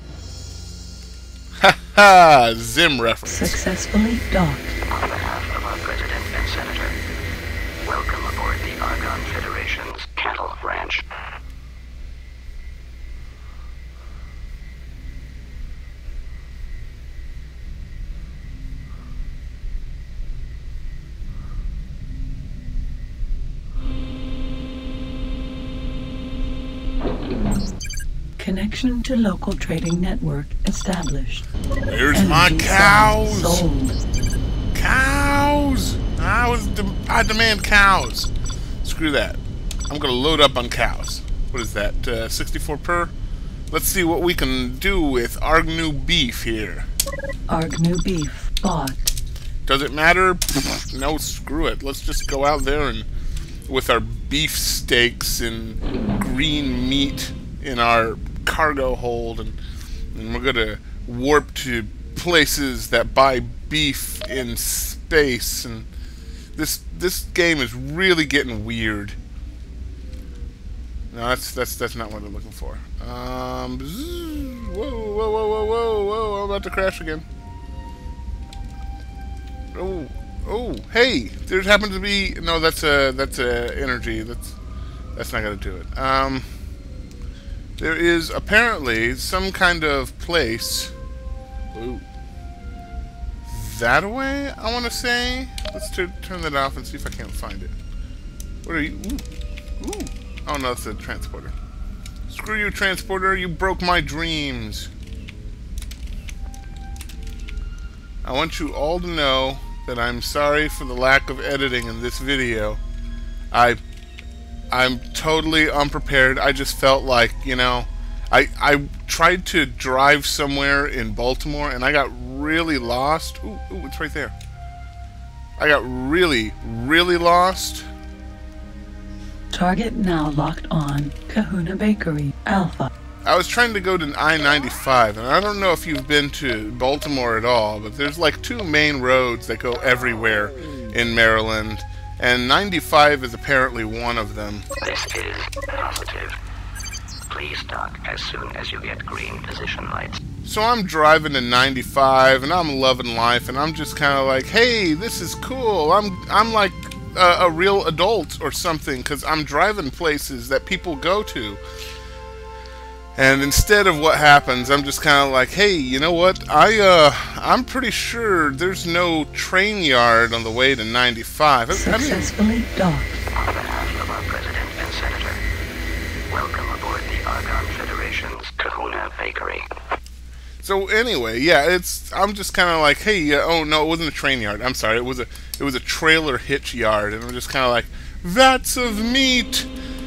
Zim reference. Successfully docked. On behalf of our President and Senator, welcome aboard the Argon Federation's cattle ranch. Connection to local trading network established. There's my cows. Sold. Cows. I was de I demand cows. Screw that. I'm gonna load up on cows. What is that? Uh, 64 per. Let's see what we can do with Argnu beef here. Argnu beef bought. Does it matter? no, screw it. Let's just go out there and with our beef steaks and green meat in our cargo hold, and, and we're gonna warp to places that buy beef in space, and this this game is really getting weird. No, that's that's that's not what I'm looking for. Um, whoa, whoa, whoa, whoa, whoa, whoa! I'm about to crash again. Oh, oh, hey! There happens to be no. That's a that's a energy. That's that's not gonna do it. Um. There is apparently some kind of place. Ooh. That way, I want to say. Let's turn that off and see if I can't find it. What are you? Ooh. Ooh. Oh no, it's a transporter. Screw you, transporter. You broke my dreams. I want you all to know that I'm sorry for the lack of editing in this video. I I'm totally unprepared. I just felt like, you know, I I tried to drive somewhere in Baltimore and I got really lost. Ooh, ooh, it's right there. I got really, really lost. Target now locked on Cahoona Bakery Alpha. I was trying to go to I-95, and I don't know if you've been to Baltimore at all, but there's like two main roads that go everywhere in Maryland, and 95 is apparently one of them. This is positive. Please dock as soon as you get green position lights. So I'm driving to 95, and I'm loving life, and I'm just kind of like, hey, this is cool. I'm I'm like a, a real adult or something, because I'm driving places that people go to. And instead of what happens, I'm just kind of like, hey, you know what? I uh, I'm pretty sure there's no train yard on the way to 95. I, I mean, Successfully docked. On behalf of our President and Senator, welcome aboard the Argon Federation's Cahoona Bakery. so anyway, yeah, it's I'm just kind of like, hey, uh, oh no, it wasn't a train yard. I'm sorry, it was a it was a trailer hitch yard, and I'm just kind of like, vats of meat.